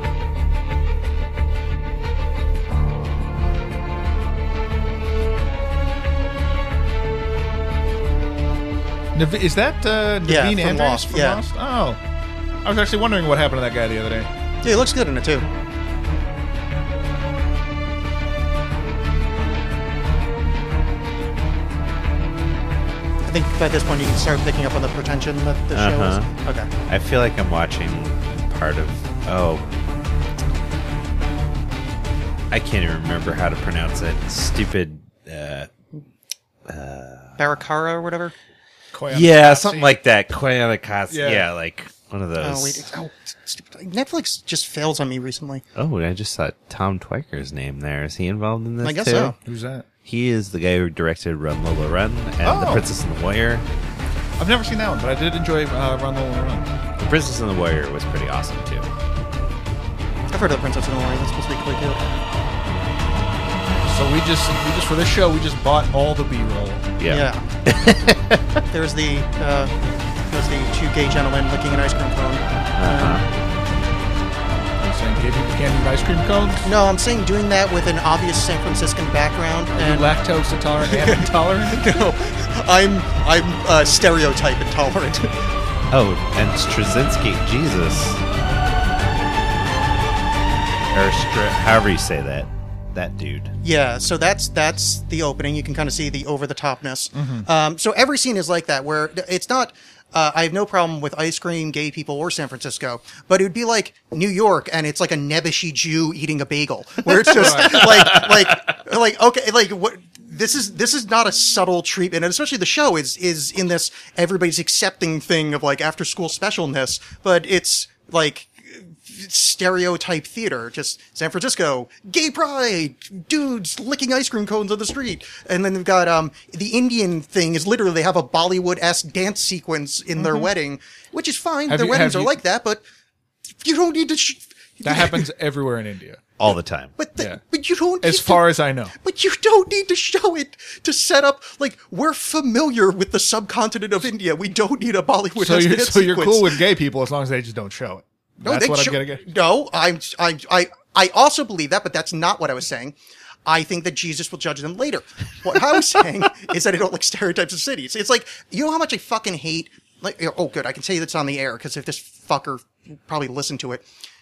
Nav- is that uh, Naveen Yeah, from Andrews Lost, yeah. Lost? Oh, I was actually wondering what happened to that guy the other day. Yeah, he looks good in it too. I think by this point you can start picking up on the pretension that the Uh-huh. show is. Okay. I feel like I'm watching part of. Oh. I can't even remember how to pronounce it. Stupid. Uh, Barakara or whatever? Koyaanisqatsi. yeah, something like that. Koyaanisqatsi. Yeah. Yeah. yeah, like one of those. Oh wait, it's- oh, stupid. Netflix just fails on me recently. Oh, and I just saw Tom Twiker's name there. Is he involved in this? I guess too? so. Who's that? He is the guy who directed Run Lola Run and The Oh. Princess and the Warrior. I've never seen that one, but I did enjoy uh, Run Lola Run. The Princess and the Warrior was pretty awesome too. I've heard of Princess and the Lion. It's supposed to be quite good. So we just we just for this show we just bought all the B-roll. Yeah. there's the uh, there's the two gay gentlemen licking an ice cream cone. Uh-huh. I'm saying gave you candy ice cream cones. Um, no, I'm saying doing that with an obvious San Franciscan background You and. lactose intolerant and intolerant. no, I'm I'm uh, stereotype intolerant. Oh, and Straczynski, Jesus. Or Str- however you say that, that dude. Yeah, so that's that's the opening. You can kind of see the over the topness. Um, so every scene is like that, where it's not. Uh, I have no problem with ice cream, gay people, or San Francisco, but it would be like New York, and it's like a nebbishy Jew eating a bagel, where it's just like like like okay, like what. This is this is not a subtle treatment, and especially the show is is in this everybody's accepting thing of like after school specialness, but it's like stereotype theater. Just San Francisco, gay pride, dudes licking ice cream cones on the street. And then they've got, um, the Indian thing is literally they have a Bollywood-esque dance sequence in their wedding, which is fine. Mm-hmm. Have their you- weddings have are you- like that, but you don't need to, sh- that happens everywhere in India, All the time. but, the, Yeah. but you don't as need to- far as I know. but you don't need to show it to set up. Like we're familiar with the subcontinent of India. We don't need a Bollywood. So you're, dance so you're sequence. cool with gay people as long as they just don't show it. No, That's they what show- I'm gonna get. No, I'm, I'm, I, I also believe that, but that's not what I was saying. I think that Jesus will judge them later. What I was saying is that I don't like stereotypes of cities. It's like, you know how much I fucking hate, like, oh, good, I can say that's on the air, because if this fucker probably listened to it,